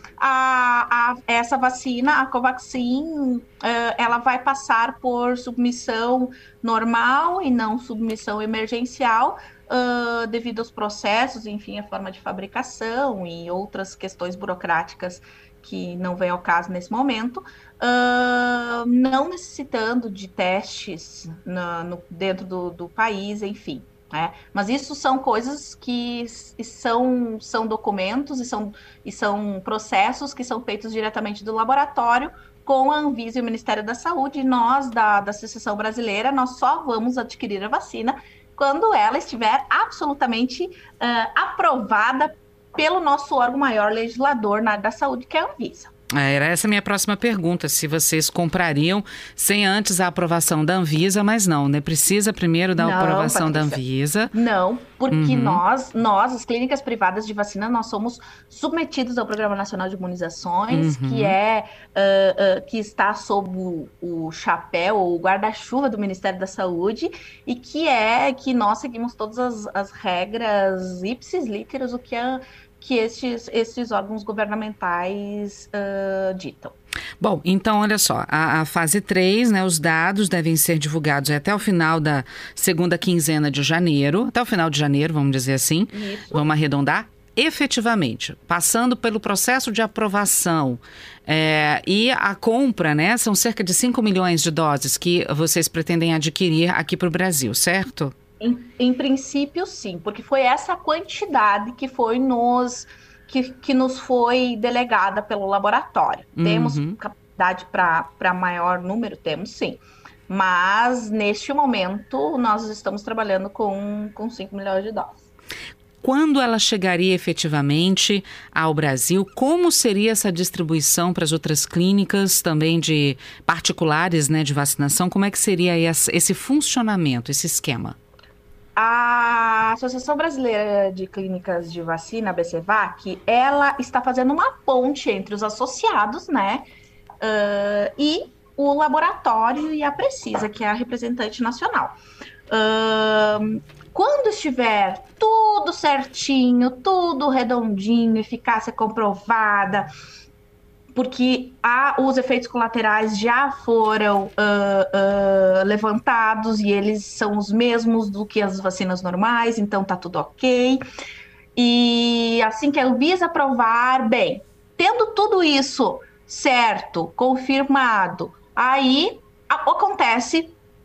a, a, essa vacina, a Covaxin, uh, ela vai passar por submissão normal e não submissão emergencial, uh, devido aos processos, enfim, a forma de fabricação e outras questões burocráticas que não vem ao caso nesse momento, uh, não necessitando de testes na, no, dentro do, do, país, enfim. Né? Mas isso são coisas que são, são documentos e são, e são processos que são feitos diretamente do laboratório com a Anvisa e o Ministério da Saúde. Nós, da, da Associação Brasileira, nós só vamos adquirir a vacina quando ela estiver absolutamente uh, aprovada pelo nosso órgão maior legislador na área da saúde, que é a Anvisa. É, era essa a minha próxima pergunta, se vocês comprariam sem antes a aprovação da Anvisa, mas não, né? Precisa primeiro da não, aprovação Patrícia, da Anvisa. Não, porque uhum. nós, nós, as clínicas privadas de vacina, nós somos submetidos ao Programa Nacional de Imunizações, uhum. que é uh, uh, que está sob o, o chapéu ou o guarda-chuva do Ministério da Saúde e que é que nós seguimos todas as, as regras ipsis literis, o que é que estes, estes órgãos governamentais uh, ditam. Bom, então olha só, a, a, fase 3, né, os dados devem ser divulgados até o final da segunda quinzena de janeiro, até o final de janeiro, vamos dizer assim, Isso. vamos arredondar, efetivamente, passando pelo processo de aprovação é, e a compra, né, são cerca de 5 milhões de doses que vocês pretendem adquirir aqui para o Brasil, certo? Em, em, princípio, sim, porque foi essa quantidade que foi nos que, que nos foi delegada pelo laboratório. Uhum. Temos capacidade para maior número? Temos sim. Mas neste momento nós estamos trabalhando com, com 5 milhões de doses. Quando ela chegaria efetivamente ao Brasil? Como seria essa distribuição para as outras clínicas também de particulares né, de vacinação? Como é que seria esse funcionamento, esse esquema? A Associação Brasileira de Clínicas de Vacina, BCVAC, ela está fazendo uma ponte entre os associados, né, uh, e o laboratório e a Precisa, que é a representante nacional. Uh, quando estiver tudo certinho, tudo redondinho, eficácia comprovada, porque a, os efeitos colaterais já foram uh, uh, levantados e eles são os mesmos do que as vacinas normais, então tá tudo ok. E assim que a Anvisa aprovar, bem, tendo tudo isso certo, confirmado, aí acontece